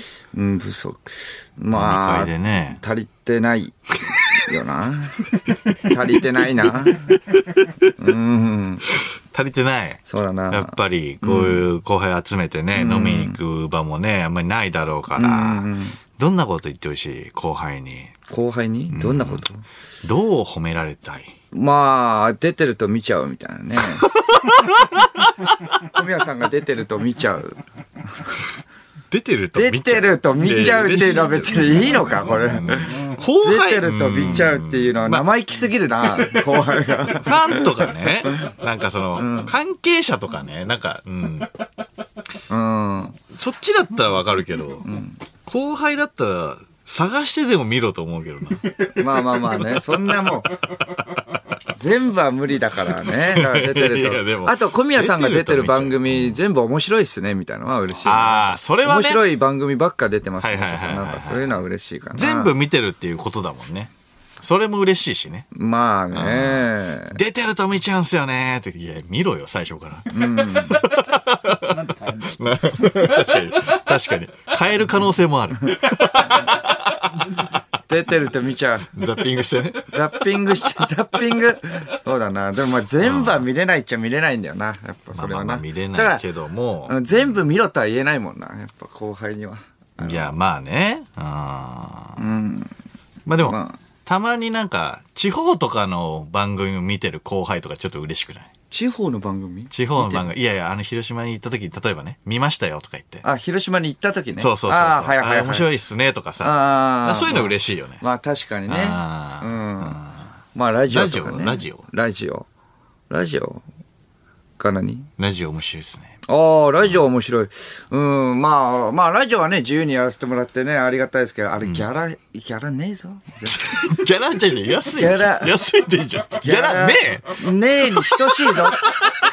うん、不足。飲まみあ、会でね。足りてないよな。足りてないな。うん。足りてない。そうだな。やっぱり、こういう後輩集めてね、飲みに行く場もね、あんまりないだろうから、うんどんなこと言ってほしい後輩に。後輩にどんなこと、どう褒められたいまあ、出てると見ちゃうみたいな ね。小宮さんが出てると見ちゃう。出てると出てると見ちゃうっていうのは別にいいのか、これ。後輩出てると見ちゃうっていうのは生意気すぎるな、後輩 が。ファンとかね、 なんかその、関係者とかね、なんか、うん、うん。そっちだったらわかるけど、後輩だったら、探してでも見ろと思う けどな。まあまあまあ ね、そんなもう、全部は無理だからね、だから出て いやでるもと。あと、小宮さんが出てる番出組、全部面白いっすね、みたいなのは嬉しいな。ああ、それは面ね、白い番組ばっか出てますね、とはいはいはいか、はいはいなんかそういうのは嬉しいかな。全部。見てるっていうことだもんね。それも嬉しいしね。まあね。出てると見ちゃうんすよねーって。いや、見ろよ、最初から。 な確かに。確かに。変える可能性もある。出てると見ちゃう。ザッピングしてね。ザッピ ングし、ザッピング。そうだな。でもまあ全部は見れないっちゃ見れないんだよな。やっぱま そあれまあはまあな。見れないけど。ども。うん全部見ろとは言えないもんな。やっぱ後輩には。いや、まあね。あーまあでも、まあたまになんか、地方とかの番組を見てる後輩とかちょっと嬉しくない地方の番組地方の番組、いやいや、あの、広島に行った時に、例えばね、見ましたよとか言って。あ、広島に行った時ね。そうそうそうそう。あーはいはいはあい。面白いっすねとかあさ。ーそういうの嬉しいよね。まあ確かにね。うん。あまあラジオとかね。ラジオラジオ。ラジオか何ラジオ面白いっすね。ああ、ラジオ面白い。うん、まあ、まあ、ラジオはね、自由にやらせてもらってね、ありがたいですけど、あれ、ギャラ、ギャラねえぞ。 ギャラじゃじゃ安い。ギャラ安いっていいじゃん。ギャラねええねえに等しいぞ。